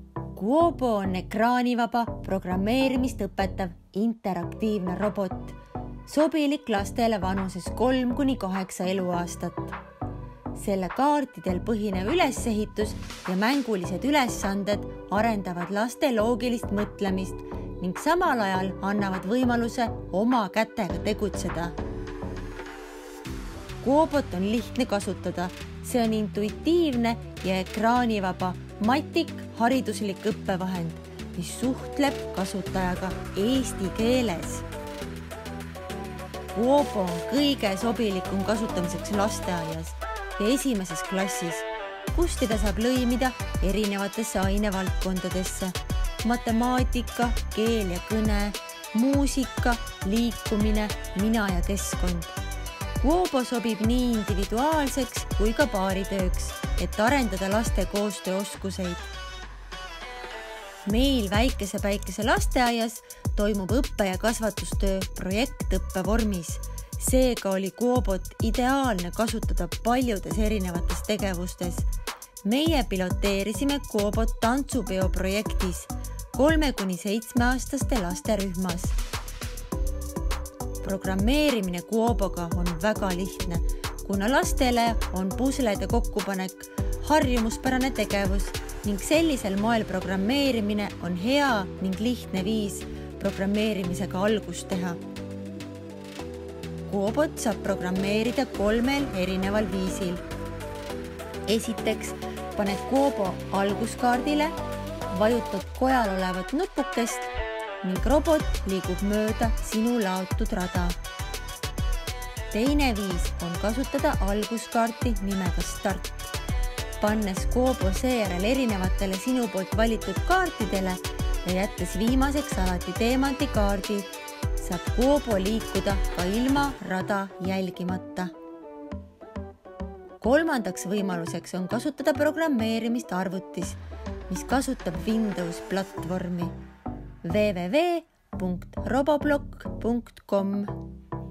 Kuobo on ekraanivaba programmeerimist õpetav interaktiivne robot, sobilik lastele vanuses kolm kuni kaheksa eluaastat. selle kaartidel põhinev ülesehitus ja mängulised ülesanded arendavad laste loogilist mõtlemist ning samal ajal annavad võimaluse oma kätega tegutseda. Kuobot on lihtne kasutada see on intuitiivne ja ekraanivaba matik hariduslik õppevahend, mis suhtleb kasutajaga eesti keeles. Kuobo on kõige sobilikum kasutamiseks lasteaias ja esimeses klassis, kus teda saab lõimida erinevatesse ainevaldkondadesse matemaatika, keel ja kõne, muusika, liikumine, mina ja keskkond Kuobo sobib nii individuaalseks kui ka paaritööks, et arendada laste koostööoskuseid. meil Väikese Päikese lasteaias toimub õppe- ja kasvatustöö projektõppe vormis. seega oli Kuobot ideaalne kasutada paljudes erinevates tegevustes. meie piloteerisime Kuobot tantsupeo projektis kolme kuni seitsmeaastaste laste rühmas programmeerimine Kuoboga on väga lihtne, kuna lastele on puslede kokkupanek harjumuspärane tegevus ning sellisel moel programmeerimine on hea ning lihtne viis programmeerimisega algust teha. Kuobot saab programmeerida kolmel erineval viisil. esiteks paned Kuobo alguskaardile, vajutad kojal olevat nupukest ning robot liigub mööda sinu laotud rada. teine viis on kasutada alguskaarti nimega Start. pannes Koobo seejärel erinevatele sinu poolt valitud kaartidele ja jättes viimaseks alati teemantikaardi, saab Koobo liikuda ka ilma rada jälgimata kolmandaks võimaluseks on kasutada programmeerimist arvutis, mis kasutab Windows platvormi www.roboblock.com.